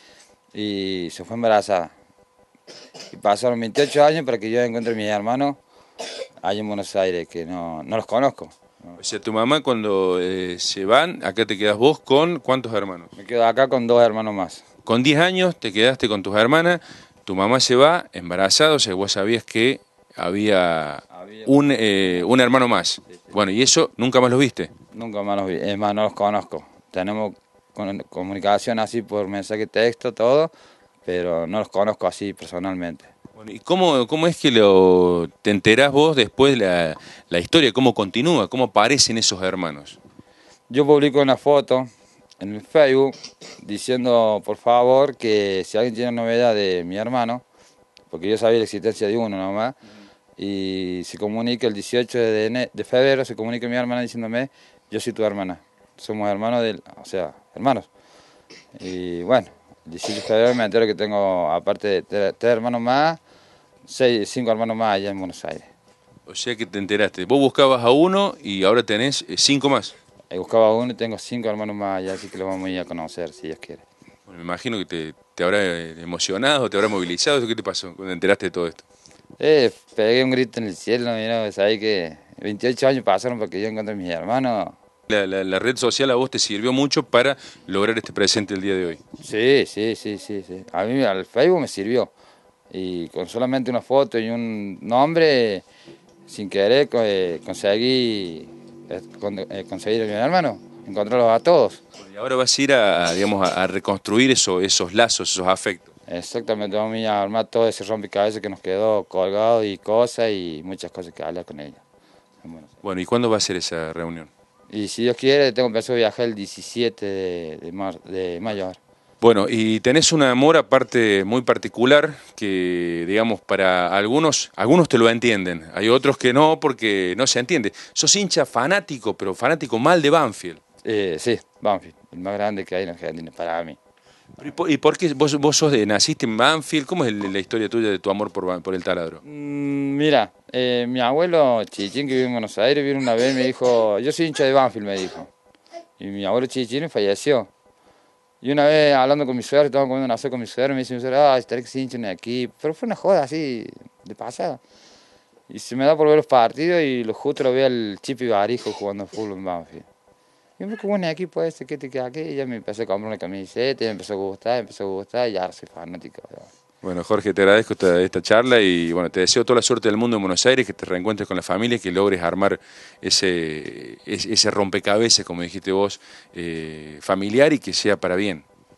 y se fue embarazada. Y pasaron 28 años para que yo encuentre a mis hermanos allá en Buenos Aires, que no, no los conozco. O sea, tu mamá cuando eh, se van, acá te quedas vos con cuántos hermanos? Me quedo acá con dos hermanos más. Con 10 años te quedaste con tus hermanas, tu mamá se va embarazada, o sea, vos sabías que había, Había- un, eh, un hermano más. Bueno, y eso nunca más lo viste. Nunca más los vi, es más, no los conozco. Tenemos con- comunicación así por mensaje texto, todo, pero no los conozco así personalmente. Bueno, ¿Y cómo, cómo es que lo, te enterás vos después la, la historia, cómo continúa, cómo aparecen esos hermanos? Yo publico una foto en el Facebook diciendo, por favor, que si alguien tiene novedad de mi hermano, porque yo sabía la existencia de uno nomás, y se comunica el 18 de, de febrero, se comunica mi hermana diciéndome, yo soy tu hermana, somos hermanos del, o sea, hermanos. Y bueno, el 18 de febrero me entero que tengo, aparte de tres, tres hermanos más, seis, cinco hermanos más allá en Buenos Aires. O sea que te enteraste. Vos buscabas a uno y ahora tenés eh, cinco más. He buscado uno y tengo cinco hermanos más allá, así que los vamos a ir a conocer, si Dios quiere. Bueno, me imagino que te, te habrá eh, emocionado, te habrá movilizado. ¿Qué te pasó cuando te enteraste de todo esto? Eh, pegué un grito en el cielo, mira, sabés que 28 años pasaron para que yo encontré a mis hermanos. La, la- la red social a vos te sirvió mucho para lograr este presente el día de hoy. Sí, sí, sí, sí, sí. A mí al Facebook me sirvió. Y con solamente una foto y un nombre, sin querer, eh, conseguí eh, con- eh, conseguir a mis hermanos, encontrarlos a todos. Y ahora vas a ir a, digamos, a, a reconstruir eso, esos lazos, esos afectos. Exactamente, vamos a ir a armar todo ese rompecabezas que nos quedó colgado y cosas y muchas cosas que hablar con ella. Bueno, ¿y cuándo va a ser esa reunión? Y si Dios quiere, tengo pensado viajar el 17 de, de, mar- de mayo. Bueno, y tenés un amor aparte muy particular que, digamos, para algunos, algunos te lo entienden, hay otros que no porque no se entiende. Sos hincha fanático, pero fanático mal de Banfield. Eh, sí, Banfield, el más grande que hay en Argentina para mí. ¿Y por, y por qué vos, vos sos de, naciste en Banfield? ¿Cómo es la historia tuya de tu amor por, por el taladro? Mm, mira, eh, mi abuelo Chichín, que vive en Buenos Aires, vino una vez y me dijo, yo soy hincha de Banfield, me dijo. Y mi abuelo Chichín falleció. Y una vez hablando con mi suegro, estaba comiendo asado con mi suegro, me dice mi suegro, ah, estaré que se hincha en el equipo. Pero fue una joda así, de pasada. Y se me da por ver los partidos y lo justo lo veo al Chipi Barijo jugando fútbol en Banfield. Y me qué buen equipo este, que te queda aquí. Y ya me empecé a comprar una camiseta, y me empezó a gustar, me empezó a gustar, y ahora soy fanático. ¿verdad? Bueno, Jorge, te agradezco esta, esta charla y bueno, te deseo toda la suerte del mundo en Buenos Aires, que te reencuentres con la familia, que logres armar ese, ese, ese rompecabezas, como dijiste vos, eh, familiar y que sea para bien.